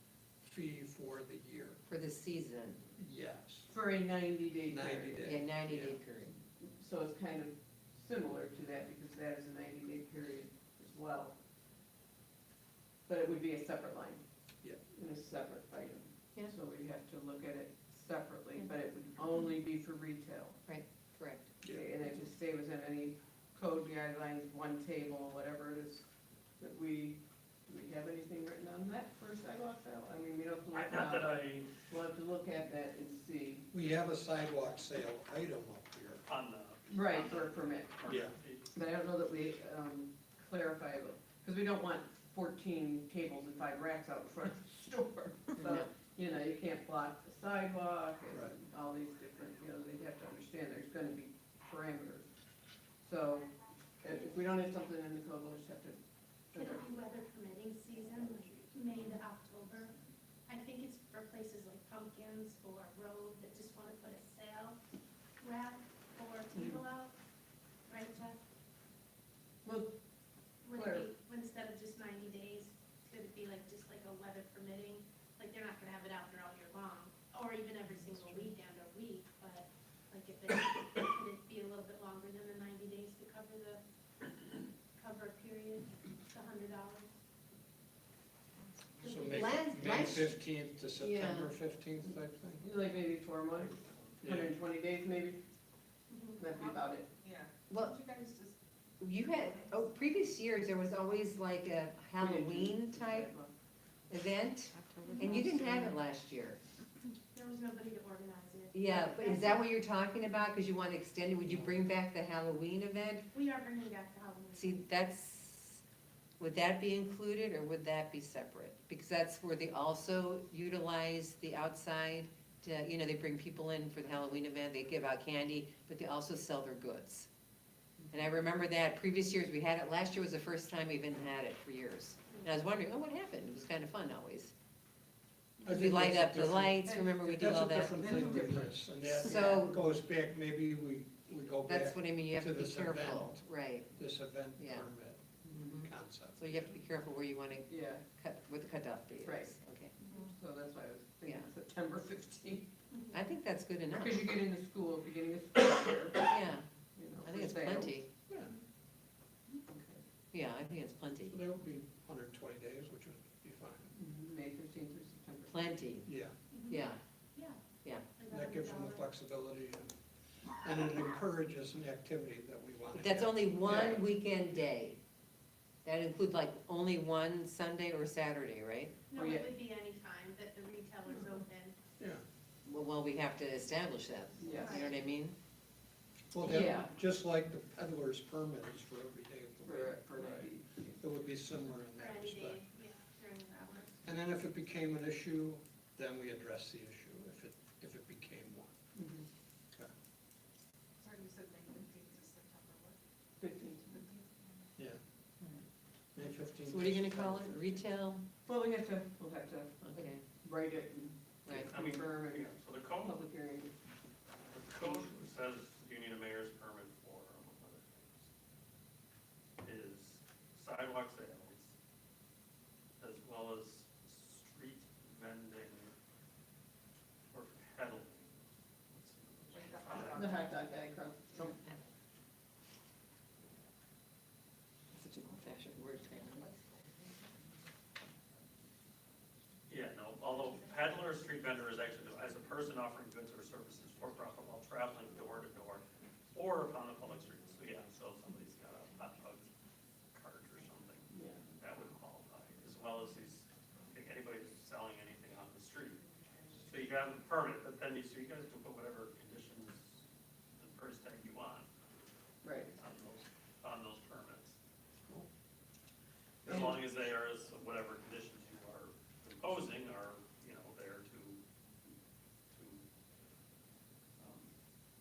fee for the year, for the season, yes. For a ninety day Ninety period. days. yeah, ninety day period. So it's kind of similar to that because that is a ninety day period as well. But it would be a separate line. Yeah. And a separate item. Yeah. So we'd have to look at it separately, but it would only be for retail. Correct. Yeah. Okay, And it just say within any code guidelines, one table, whatever it is that we, do we have anything written on that for sidewalk sale? I mean, we don't. have to look Not that now. I, We'll have to look at that and see. We have a sidewalk sale item up here. on the. Right, for a permit. on the- Yeah. But I don't know that we um, clarify, because we don't want fourteen tables and five racks out in front of the store. So, No. you know, you can't block the sidewalk and Right. all these different, you know, they'd have to understand there's gonna be parameters. So if if we don't have something in the code, we'll just have to. Could it be weather permitting season, like May to October? I think it's for places like pumpkins or road that just want to put a sale rack or table out, right, Jeff? Well, Would it be, instead of just ninety days, could it be like, just like a weather permitting? Like, they're not gonna have it out there all year long, or even every single weekend or week, but like if they, could it be a little bit longer than the ninety days to cover the, cover a period, the hundred dollars? So May, Last- May last- fifteenth to September fifteenth type thing? like maybe four months, hundred and twenty days maybe, Mm-hmm. that'd be about it. Yeah. Well, Don't you guys just, you had, oh, previous years, there was always like a Halloween Mm-hmm. type event, and you didn't have it last year. There was nobody to organize it. Yeah, but is that what you're talking about, because you want to extend it, would you bring back the Halloween event? We are bringing back the Halloween. See, that's, would that be included, or would that be separate? Because that's where they also utilize the outside, to, you know, they bring people in for the Halloween event, they give out candy, but they also sell their goods. And I remember that, previous years, we had it, last year was the first time we even had it for years. And I was wondering, oh, what happened? It was kind of fun always. I We think light that's a up the different- lights, remember, we did That's all a that. different thing than this, and So- that goes back, maybe we, we go back That's what I mean, you have to to be this careful, event. right, this event Yeah. permit concept. so you have to be careful where you wanna Yeah, cut, what the cutoff date is. Right. Okay, so that's why I was thinking September fifteenth, Mm-hmm. I think that's good enough, because you get into school, beginning of school year, yeah. you know. I think it's for sale. plenty. Yeah, Yeah, I think it's plenty. so that would be hundred and twenty days, which would be fine, Mhm, May fifteenth through September. Plenty, yeah. Mhm. yeah. Yeah. Yeah. Like That gives them the $100. flexibility and, and it encourages an activity that we want to But have. That's only Yeah. one weekend day. That includes like only one Sunday or Saturday, right? No, Oh, yeah. it would be any time that the retailer's open. Yeah, Well, well, we have to establish that, Yes. you know what I mean? well, Yeah. that, just like the peddler's permit is for every day of the For, week. for ninety. It would be similar in For that any respect. day, yeah, during the hours. And then if it became an issue, then we address the issue, if it, if it became one. Mm-hmm. sorry, you said May fifteenth to September what? Fifteenth. Yeah. May fifteenth. Hmm. So what are you gonna call it? Retail? Well, we have to, we'll have to Okay, write it and right. I mean, confirm it, So the code, public hearing. the code says you need a mayor's permit for, among other things, is sidewalk sales, as well as street vending or peddling. Like the hot dog. The hot dog guy across from, Such an old-fashioned word, man. Yeah, no, although peddler or street vendor is actually, defined as a person offering goods or services for profit while traveling door to door or upon the public streets. So yeah, so if somebody's got a hot dog cart or something, yeah. that would qualify, as well as these, if anybody's selling anything on the street. So you have a permit, but then you, so you guys can put whatever conditions and price tag you want Right. on those, on those permits. As long as they are, as whatever conditions you are imposing are, you know, there to, to, um,